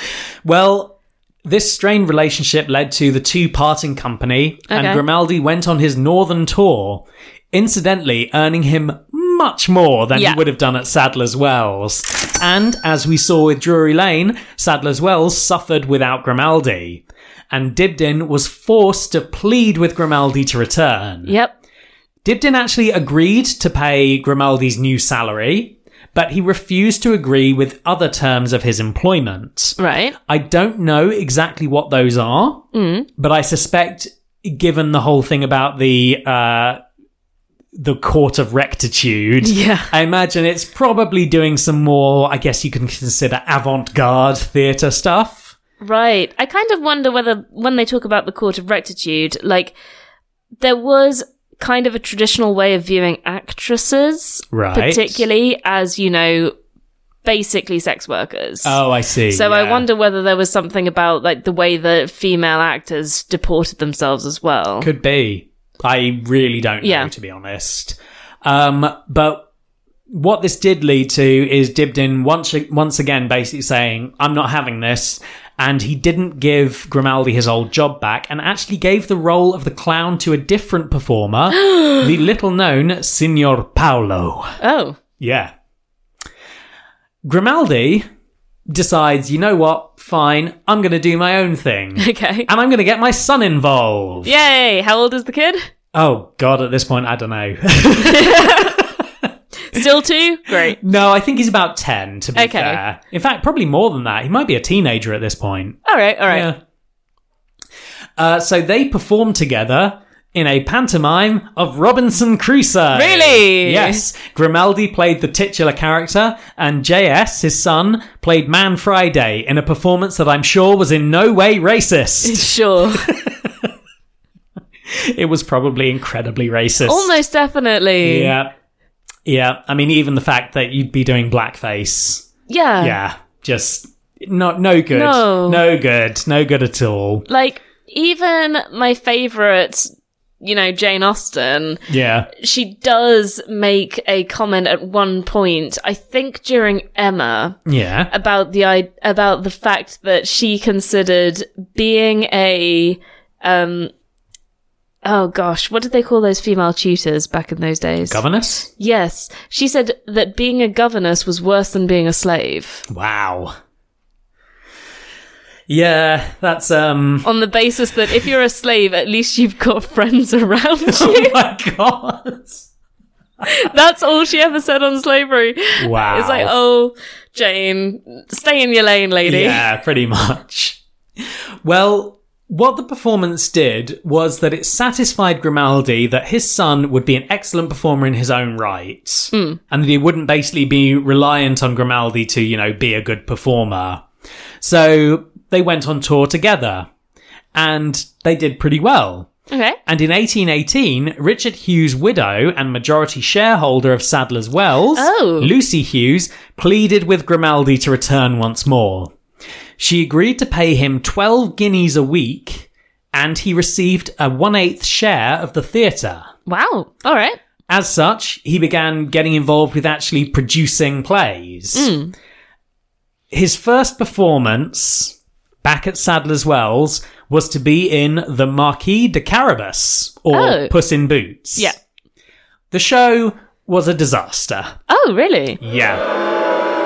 well this strained relationship led to the two parting company and Okay. grimaldi went on his northern tour incidentally earning him much more than Yeah. he would have done at Sadler's Wells. And as we saw with Drury Lane, Sadler's Wells suffered without Grimaldi. And Dibdin was forced to plead with Grimaldi to return. yep. Dibdin actually agreed to pay Grimaldi's new salary, but he refused to agree with other terms of his employment. Right. I don't know exactly what those are, but I suspect, given the whole thing about the uh, the court of rectitude, Yeah. I imagine it's probably doing some more. I guess you can consider avant-garde theatre stuff. Right. I kind of wonder whether when they talk about the court of rectitude, like there was kind of a traditional way of viewing actresses, Right. particularly as, you know, basically sex workers. Oh, I see. So I yeah. wonder whether there was something about like the way that female actors deported themselves as well. Could be. I really don't know, Yeah. to be honest. Um, but what this did lead to is Dibdin once once again basically saying, "I'm not having this," and he didn't give Grimaldi his old job back, and actually gave the role of the clown to a different performer, the little-known Signor Paolo. oh, Yeah. Grimaldi decides, you know what? Fine, I'm going to do my own thing. okay. And I'm going to get my son involved. Yay! How old is the kid? Oh God! At this point, I don't know. Still two? Great. no, I think he's about ten. To be Okay. fair, in fact, probably more than that. He might be a teenager at this point. All right, all right. Yeah. Uh, so they perform together in a pantomime of Robinson Crusoe. Really? Yes. Grimaldi played the titular character, and JS, his son, played Man Friday in a performance that I'm sure was in no way racist. Sure. it was probably incredibly racist. Almost definitely. Yeah. Yeah. I mean, even the fact that you'd be doing blackface. Yeah. Yeah. Just not no good. Uh, No. good. No good at all. Like, even my favorite, you know, Jane Austen, Yeah. she does make a comment at one point, I think during Emma, Yeah. about the i- about the fact that she considered being a um oh gosh what did they call those female tutors back in those days Governess? yes she said that being a governess was worse than being a slave Wow. Yeah, that's um on the basis that if you're a slave at least you've got friends around you Oh my god. that's all she ever said on slavery Wow. it's like oh jane stay in your lane lady Yeah, pretty much. Well, what the performance did was that it satisfied Grimaldi that his son would be an excellent performer in his own right, and that he wouldn't basically be reliant on Grimaldi to, you know, be a good performer. So they went on tour together, and they did pretty well. okay And in 1818, Richard Hughes' widow and majority shareholder of Sadler's Wells, Oh. Lucy Hughes, pleaded with Grimaldi to return once more. She agreed to pay him 12 guineas a week, and he received a one-eighth share of the theatre. wow all right As such, he began getting involved with actually producing plays. Hmm. His first performance back at Sadler's Wells was to be in The Marquis de Carabas, or Oh. Puss in Boots. Yeah. The show was a disaster. oh really Yeah.